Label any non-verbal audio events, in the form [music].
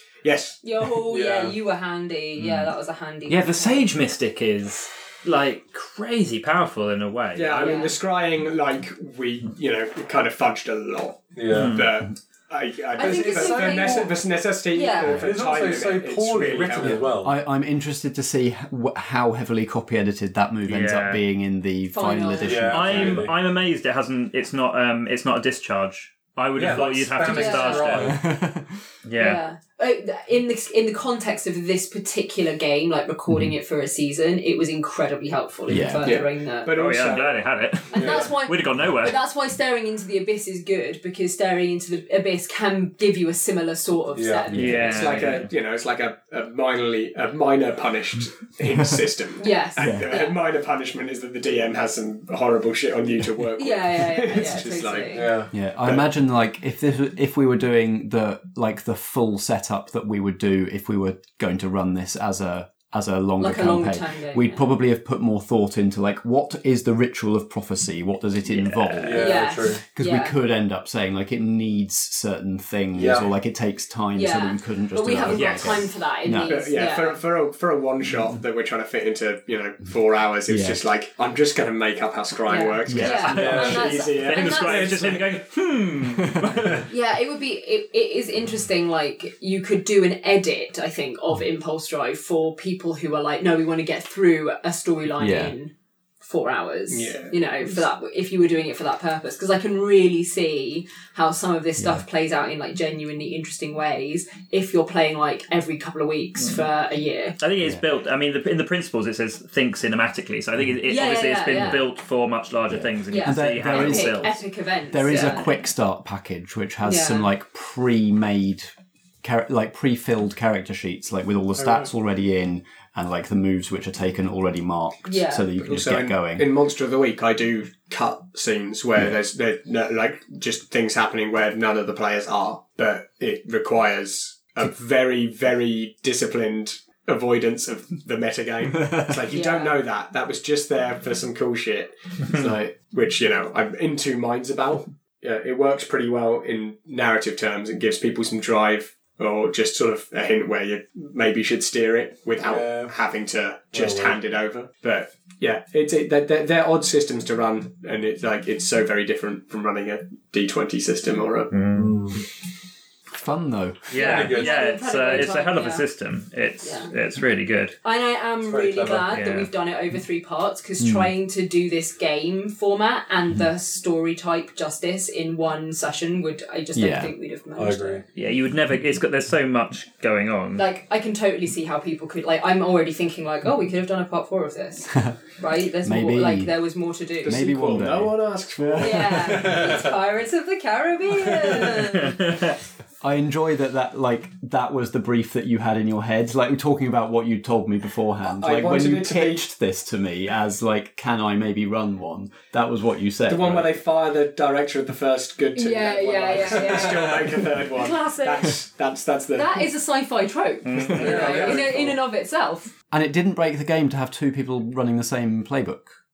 yes Yo, oh, yeah. Yeah. you were handy. Yeah, that was a handy. Yeah, the Sage Mystic is like crazy powerful in a way. yeah i mean Yeah. the scrying like we you know kind of fudged a lot Hmm. Yeah. but I, I, think it's for- so for many nece- more- for necessity Yeah. or for It's time also limit, so it's poorly really written helpful. as well. I, I'm interested to see wh- how heavily copy edited that move ends Yeah. up being in the final, Final. edition. Yeah. I'm Absolutely. I'm amazed it hasn't. It's not um. It's not a discharge. I would Yeah, have thought like you'd have to spamming discharge drive. [laughs] it. Yeah. Yeah. Oh, th- In the in the context of this particular game, like recording it for a season, it was incredibly helpful in Yeah. furthering that. but Oh also yeah, I'm glad it had it. [laughs] and that's why We'd have gone nowhere. But that's why staring into the abyss is good because staring into the abyss can give you a similar sort of set. of- Yeah, it's like a you know it's like a, a minorly a minor punished [laughs] hint system [laughs] Yes. And the minor punishment is that the dm has some horrible shit on you to work with Yeah, yeah, yeah. yeah, It's just totally. Yeah. Yeah, I imagine like if this if we were doing the like the full setup that we would do if we were going to run this as a as a longer Like a longer campaign, time game, we'd yeah. probably have put more thought into like what is the ritual of prophecy? What does it involve? Yeah, Yes. true. Because yeah. we could end up saying like it needs certain things Yeah. or like it takes time, so Yeah. that we couldn't just. But we do that haven't over got Yes. again. time for that in No. these. But yeah, For, for a for a one shot that we're trying to fit into you know four hours, it was Mm. Yeah. just like I'm just going to make up how scrying Yeah. works. 'cause Yeah. that's Yeah. much And that's- easier. And And the scribe that's- is just him going, hmm. Yeah, it would be. It, it is interesting. Like you could do an edit, I think, of Impulse Drive for people who are like, no, we want to get through a storyline Yeah. in four hours. Yeah. You know, for that, if you were doing it for that purpose, because I can really see how some of this stuff plays out in like genuinely interesting ways if you're playing like every couple of weeks for a year. I think it's built. I mean, the, in the principles, it says think cinematically. So I think it, it Yeah, obviously yeah, it's been yeah. built for much larger things, and Yeah. you And can there- see how there it is- Epic, builds. epic events. There is yeah. a quick start package which has Yeah. some like pre-made, char- like pre-filled character sheets, like with all the Oh. stats already in and like the moves which are taken already marked, Yeah. so that you can just Also, get in, going. in Monster of the Week, I do cut scenes where there's there, no, like just things happening where none of the players are, but it requires [laughs] a very very disciplined avoidance of the metagame. it's [laughs] like you don't Yeah. know that that was just there for some [laughs] cool shit, It's like, which you know I'm in two minds about. Yeah, it works pretty well in narrative terms. It gives people some drive. Or just sort of a hint where you maybe should steer it without Yeah. Oh, having to just Well, well. hand it over. But yeah, it's it, they're, they're, they're odd systems to run, and it's like it's so very different from running a D twenty system or a Fun though. Yeah, Pretty yeah, good. it's uh, it's a hell of a Yeah. system. It's Yeah. it's really good. And I am very really clever, glad yeah. that we've done it over three parts because Mm. trying to do this game format and Mm-hmm. the story type justice in one session would I just Yeah. don't think we'd have I managed. agree. It. Yeah, you would never. It's got. There's so much going on. Like I can totally see how people could like. I'm already thinking like, oh, we could have done a part four of this, [laughs] right? There's more. Maybe. Like there was more to do. Maybe Well, one day. no one asked for. [laughs] [laughs] Yeah, it's Pirates of the Caribbean. I enjoy that that like that was the brief that you had in your head. Like we're talking about what you told me beforehand. I like when wanted you it to be- pitched this to me as like, can I maybe run one? That was what you said. [laughs] The one where right? they fire the director of the first good two. Yeah, that one yeah, line. yeah, yeah. [laughs] Still make a third one. Classic. That's that's that's the. That is a sci-fi [laughs] trope, you know, in, a, in and of itself. and it didn't break the game to have two people running the same playbook.